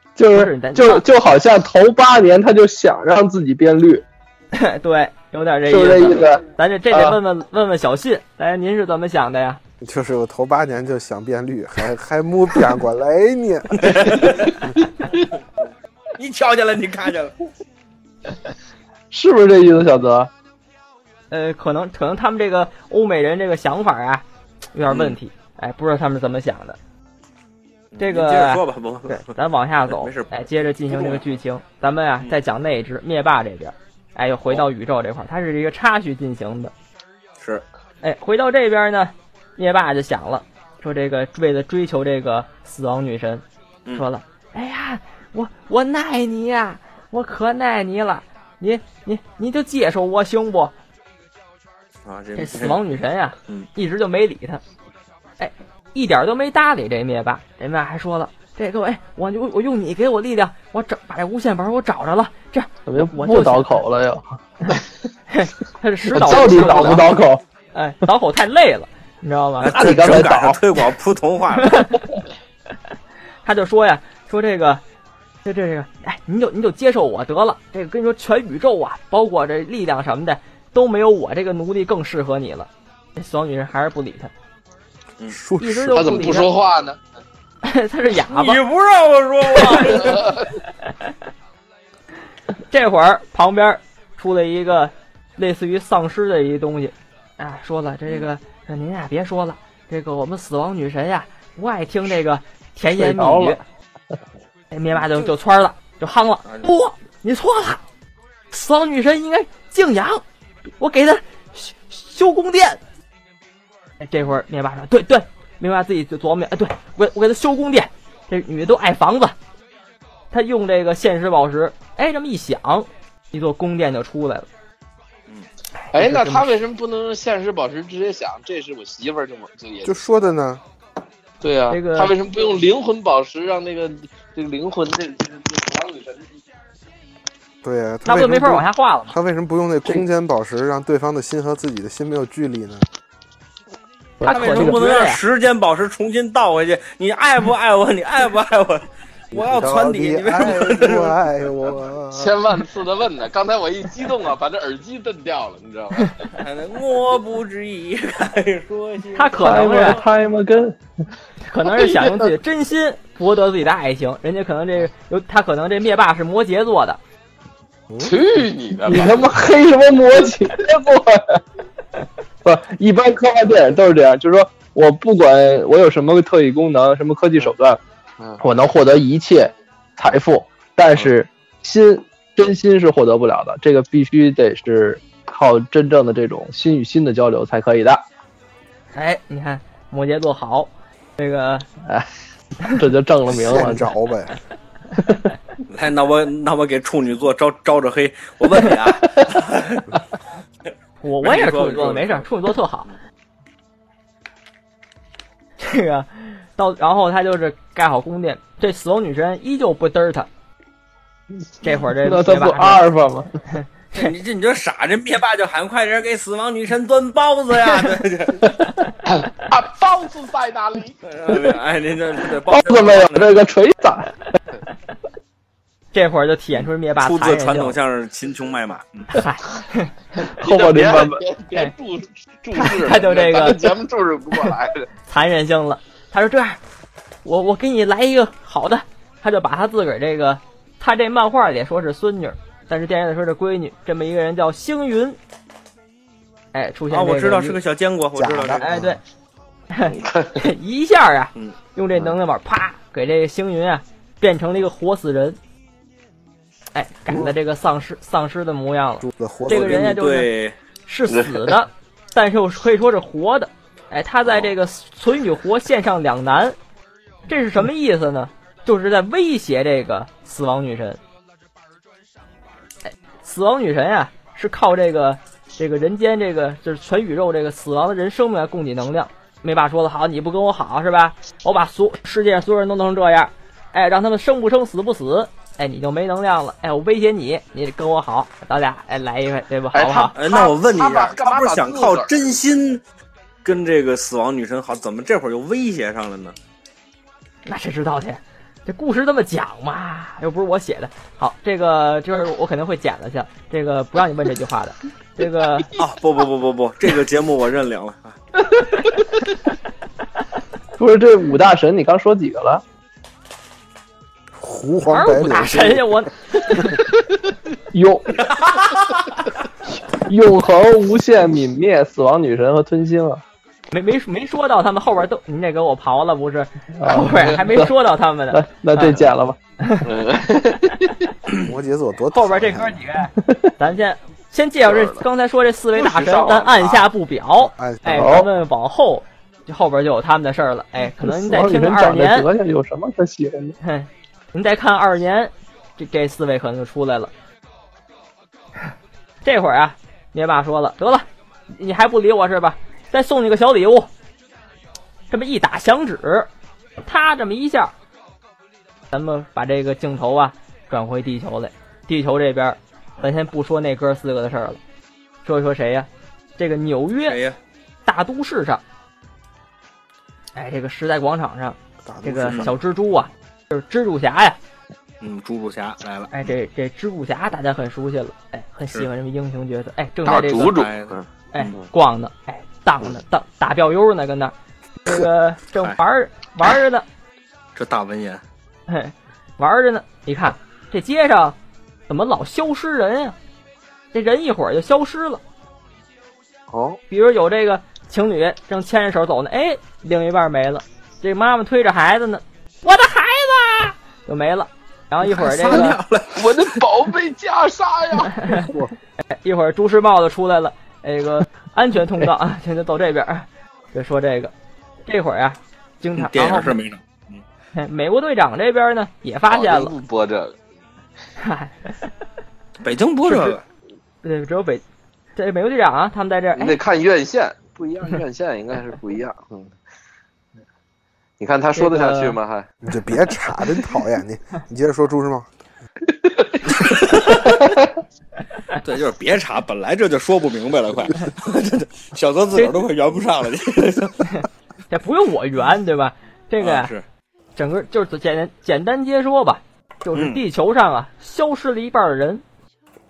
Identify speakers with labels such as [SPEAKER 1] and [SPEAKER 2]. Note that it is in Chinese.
[SPEAKER 1] 就
[SPEAKER 2] 不是
[SPEAKER 1] 是
[SPEAKER 2] 你在
[SPEAKER 1] 就就好像头八年他就想让自己变绿，”，
[SPEAKER 2] 对，有点这
[SPEAKER 1] 就是这意
[SPEAKER 2] 意思。
[SPEAKER 1] 思。
[SPEAKER 2] 咱这这得
[SPEAKER 1] 啊
[SPEAKER 2] 问问、问问小信，来，您是怎么想的呀？
[SPEAKER 3] 就是我头八年就想变绿，还 还没变过来呢。
[SPEAKER 4] 你瞧见了，你看见了。
[SPEAKER 1] 是不是这意思，小泽？
[SPEAKER 2] 呃，可能可能他们这个欧美人这个想法啊有点问题，哎，不知道他们是怎么想的。 这个
[SPEAKER 4] 您接着说吧，不
[SPEAKER 2] 对， 咱往下走
[SPEAKER 4] 没事，
[SPEAKER 2] 哎，接着进行这个剧情。咱们啊，
[SPEAKER 4] 嗯
[SPEAKER 2] 再讲那一只灭霸这边，哎，又回到宇宙这块儿，它是一个插叙进行的。
[SPEAKER 4] 哦是
[SPEAKER 2] 哎，回到这边呢，灭霸就想了，说这个为了追求这个死亡女神，
[SPEAKER 4] 嗯
[SPEAKER 2] 说了，哎呀，我我爱你呀、我可爱你了，你你你就接受我行不？
[SPEAKER 4] 啊，这
[SPEAKER 2] 这死亡女神呀、
[SPEAKER 4] 嗯
[SPEAKER 2] 一直就没理他，哎，一点都没搭理这灭霸。这灭霸还说了，这个哎，我就我用你给我力量，我找把这无限本我找着了。这样
[SPEAKER 1] 怎么又
[SPEAKER 2] 我
[SPEAKER 1] 不
[SPEAKER 2] 就
[SPEAKER 1] 倒口了又？
[SPEAKER 2] 他是实
[SPEAKER 1] 我
[SPEAKER 2] 导，
[SPEAKER 1] 到底倒不倒口？
[SPEAKER 2] 哎，倒口太累了，你知道吗？
[SPEAKER 5] 哎
[SPEAKER 1] 那你刚才
[SPEAKER 4] 正赶上
[SPEAKER 1] 倒
[SPEAKER 4] 推广普通 话了，
[SPEAKER 2] 他就说呀，说这个，这这这个，哎，你就你就接受我得了。这个跟你说，全宇宙啊，包括这力量什么的，都没有我这个奴隶更适合你了。这死亡女人还是不理他，
[SPEAKER 3] 说
[SPEAKER 2] 一直哎
[SPEAKER 3] 实
[SPEAKER 2] 就
[SPEAKER 5] 他怎么不说话呢？
[SPEAKER 2] 理 他？他是哑巴。
[SPEAKER 4] 你不让我说话，
[SPEAKER 2] 这会儿旁边出了一个类似于丧尸的一东西，啊，说了这个，说您呀别说了，这个我们死亡女神呀不爱听这个甜言蜜
[SPEAKER 1] 睡着
[SPEAKER 2] 语
[SPEAKER 1] 了，
[SPEAKER 2] 这灭霸就就窜了，就夯了，不，你错了，死亡女神应该敬仰，我给她修修宫殿。哎这会儿灭霸说，对对，另外自己就琢磨，哎，对我我给他修宫殿，这女的都爱房子，他用这个现实宝石，哎，这么一想，一座宫殿就出来了。
[SPEAKER 1] 哎，那他为什么不能用现实宝石直接想？这是我媳妇儿，就就也
[SPEAKER 3] 就说的呢，
[SPEAKER 1] 对啊。
[SPEAKER 2] 这个
[SPEAKER 1] 他为什么不用灵魂宝石让那个这个灵魂这这这这王女神？
[SPEAKER 3] 对呀、他
[SPEAKER 2] 那不
[SPEAKER 3] 为什
[SPEAKER 2] 就
[SPEAKER 3] 么
[SPEAKER 2] 没法往下画了吗？
[SPEAKER 3] 他为什么不用那空间宝石，让对方的心和自己的心没有距离呢？
[SPEAKER 2] 他
[SPEAKER 4] 为
[SPEAKER 2] 可
[SPEAKER 4] 什么
[SPEAKER 1] 啊
[SPEAKER 2] 这
[SPEAKER 4] 不
[SPEAKER 2] 个
[SPEAKER 4] 能
[SPEAKER 2] 啊绝
[SPEAKER 4] 让
[SPEAKER 2] 呀
[SPEAKER 4] 时间宝石重新倒回去？你爱不爱我？你爱不爱我？我要
[SPEAKER 3] 到
[SPEAKER 4] 攒
[SPEAKER 3] 底
[SPEAKER 4] 底，你为什
[SPEAKER 3] 爱
[SPEAKER 4] 么？
[SPEAKER 3] 不爱哎
[SPEAKER 2] 啊
[SPEAKER 3] 我？
[SPEAKER 1] 千万次的问呢，刚才我一激动啊， 把这耳机蹬掉了，你知道吗？
[SPEAKER 4] 我不知一该说些。
[SPEAKER 2] 他
[SPEAKER 1] 啊
[SPEAKER 2] 可能
[SPEAKER 6] 哎
[SPEAKER 2] 是
[SPEAKER 6] time 跟
[SPEAKER 2] 可能是想用自己的真心博得自己的爱情，人家可能这个有他可能这灭霸是摩羯座的，嗯
[SPEAKER 1] 去你的
[SPEAKER 5] 你
[SPEAKER 1] 吧！
[SPEAKER 5] 他妈黑什么魔羯座呀？不，一般科幻电影都是这样，就是说我不管我有什么特异功能、什么科技手段，
[SPEAKER 1] 嗯
[SPEAKER 5] 我能获得一切财富，但是心真心是获得不了的，这个必须得是靠真正的这种心与心的交流才可以的，
[SPEAKER 2] 哎，你看摩羯座好，这个
[SPEAKER 5] 哎这就证了名了
[SPEAKER 3] 现。找呗，
[SPEAKER 4] 来，哎那我那我给处女座招招着黑。我问你啊，
[SPEAKER 2] 我
[SPEAKER 4] 没
[SPEAKER 2] 我也是
[SPEAKER 4] 说
[SPEAKER 2] 处女座的，
[SPEAKER 4] 没
[SPEAKER 2] 没
[SPEAKER 4] 说
[SPEAKER 2] 事，处女座特好。 这个到然后他就是盖好宫殿，这死亡女神依旧不嘚儿他。这会 儿这
[SPEAKER 5] 那他
[SPEAKER 2] 灭
[SPEAKER 5] 不
[SPEAKER 2] 霸
[SPEAKER 5] 阿
[SPEAKER 2] 还
[SPEAKER 5] 尔法吗？
[SPEAKER 4] 你这你就傻，这灭霸就喊快点给死亡女神端包子呀！对对
[SPEAKER 1] 啊，包子在 哪里？
[SPEAKER 4] 对哎，您这这
[SPEAKER 5] 包子没有这个锤子，
[SPEAKER 2] 这会儿就体现出灭霸
[SPEAKER 4] 出
[SPEAKER 2] 残
[SPEAKER 4] 自
[SPEAKER 2] 忍
[SPEAKER 4] 传统
[SPEAKER 2] 性。
[SPEAKER 4] 相声《秦琼卖马》嗯。
[SPEAKER 2] 嗨，
[SPEAKER 5] 后边
[SPEAKER 1] 别
[SPEAKER 5] 这版本
[SPEAKER 1] 别 别注注释了，
[SPEAKER 2] 哎他就这个
[SPEAKER 1] 咱们节目注释不过来 了。
[SPEAKER 2] 残忍性了。他说这样，我我给你来一个好的，他就把他自个儿这个，他这漫画里说是孙女，但是电影里说是闺女，这么一个人叫星云，哎，出现、
[SPEAKER 4] 啊，
[SPEAKER 2] 这
[SPEAKER 4] 我知道是
[SPEAKER 2] 个
[SPEAKER 4] 个小坚果，我知道
[SPEAKER 3] 假
[SPEAKER 4] 这
[SPEAKER 3] 的
[SPEAKER 4] 个。
[SPEAKER 2] 哎对， 一下啊
[SPEAKER 4] 嗯，
[SPEAKER 2] 用这能量宝啪给这个星云啊变成了一个活死人，哎，改了这个丧尸丧尸的模样了，
[SPEAKER 3] 主子活
[SPEAKER 2] 这
[SPEAKER 3] 动
[SPEAKER 2] 个人呀就是
[SPEAKER 4] 对，
[SPEAKER 2] 是死 的，但是又可以说是活的。哎，他在这个存与活线上两难，这是什么意思呢？就是在威胁这个死亡女神。哎，死亡女神呀、是靠这个这个人间这个就是全宇宙这个死亡的人生们来供给能量。灭霸说了，好，你不跟我好是吧？我把所世界上所有人都弄成这样，哎，让他们生不生死不死，哎，你就没能量了，哎，我威胁你，你得跟我好，咱俩哎来一回，对不？好
[SPEAKER 1] 哎
[SPEAKER 2] 不好？
[SPEAKER 4] 哎，那我问你一
[SPEAKER 1] 他把
[SPEAKER 4] 下，
[SPEAKER 1] 干嘛
[SPEAKER 4] 他不是
[SPEAKER 1] 把
[SPEAKER 4] 想
[SPEAKER 1] 自个
[SPEAKER 4] 靠
[SPEAKER 1] 儿
[SPEAKER 4] 真心跟这个死亡女神好，怎么这会儿又威胁上了呢？
[SPEAKER 2] 那谁知道去？这故事这么讲嘛，又不是我写的。好，这个就是我肯定会剪了去，这个不让你问这句话的。这 个
[SPEAKER 4] 啊，不不不不不，这个节目我认领了。啊
[SPEAKER 5] 不是这五大神，你刚说几个了？
[SPEAKER 3] 胡
[SPEAKER 2] 哪
[SPEAKER 3] 黄白
[SPEAKER 2] 有
[SPEAKER 3] 柳
[SPEAKER 2] 大神呀？我
[SPEAKER 5] 永 永恒、无限、泯灭、死亡女神和吞星啊！
[SPEAKER 2] 没没没说到他们后边都，您这给我刨了不是？
[SPEAKER 5] 啊
[SPEAKER 2] 后边还没说到他们呢
[SPEAKER 5] 那。那这剪了吧。
[SPEAKER 1] 嗯
[SPEAKER 3] 摩羯座多讨
[SPEAKER 2] 后
[SPEAKER 3] 厌
[SPEAKER 2] 边这哥几个，咱先先介绍这刚才说这四位大神，咱按下不表。
[SPEAKER 3] 哎，
[SPEAKER 2] 哎，
[SPEAKER 5] 啊好
[SPEAKER 2] 咱们往后就后边就有他们的事儿了。哎，可能您
[SPEAKER 5] 死
[SPEAKER 2] 再
[SPEAKER 5] 亡女
[SPEAKER 2] 听
[SPEAKER 5] 神
[SPEAKER 2] 二
[SPEAKER 5] 长这
[SPEAKER 2] 年，
[SPEAKER 5] 德行有什么可喜欢的？
[SPEAKER 2] 哼， 您再看二年，这这四位可能就出来了。 这会儿啊，灭霸说了，得了，你还不理我是吧？再送你个小礼物。这么一打响指，他这么一下，咱们把这个镜头啊转回地球来。地球这边儿，咱先不说那哥四个的事儿了，说一说谁呀、这个纽
[SPEAKER 4] 谁
[SPEAKER 2] 约
[SPEAKER 4] 呀？
[SPEAKER 2] 大都市上，哎，这个时代广场上，
[SPEAKER 3] 大
[SPEAKER 2] 哎这
[SPEAKER 3] 啊都
[SPEAKER 2] 个
[SPEAKER 3] 市
[SPEAKER 2] 小蜘蛛啊，就是蜘蛛侠呀，
[SPEAKER 4] 嗯，猪猪侠来了。
[SPEAKER 2] 哎，这这蜘蛛侠大家很熟悉了，哎，很喜欢这么英雄角色，哎，正
[SPEAKER 1] 大
[SPEAKER 2] 在这
[SPEAKER 1] 主
[SPEAKER 2] 个
[SPEAKER 1] 主，
[SPEAKER 4] 哎
[SPEAKER 2] 哎逛呢，哎荡呢，荡打标悠呢，跟那儿，这个正玩儿玩儿着呢，
[SPEAKER 4] 这大文言，
[SPEAKER 2] 嘿，玩儿着呢，你看这街上怎么老消失人呀、这人一会儿就消失了，
[SPEAKER 1] 哦，
[SPEAKER 2] 比如有这个情侣正牵着手走呢，哎，另一半没了，这妈妈推着孩子呢，我的孩子啊就没了，然后一会儿这个。
[SPEAKER 1] 我的宝贝袈裟 呀！
[SPEAKER 2] 一会儿朱时茂就 出来了，哎这个安全通道啊，现在走这边儿，就说这个，这会儿啊，经常
[SPEAKER 4] 电
[SPEAKER 2] 然后哎
[SPEAKER 4] 影是没整，
[SPEAKER 2] 美国队长这边呢也发现
[SPEAKER 1] 老
[SPEAKER 2] 了，哎
[SPEAKER 1] 不播这个，
[SPEAKER 4] 啊
[SPEAKER 2] 嗨，
[SPEAKER 4] 北京不是这个，
[SPEAKER 2] 对，只有北这美国队长啊，他们在这儿
[SPEAKER 1] 你
[SPEAKER 2] 哎
[SPEAKER 1] 得看院线，不一样，院线应该是不一样。嗯，你看他说得下去吗？还
[SPEAKER 3] 你就别查，真讨厌你。你接着说朱师茂，
[SPEAKER 4] 对，就是别查，本来这就说不明白了，快，这这小泽自个儿都快圆不上了，这
[SPEAKER 2] 这不用我圆对吧？这个呀、
[SPEAKER 4] 啊是
[SPEAKER 2] 整个就是简简单接说吧，就是
[SPEAKER 4] 嗯
[SPEAKER 2] 地球上啊、消失了一半的人，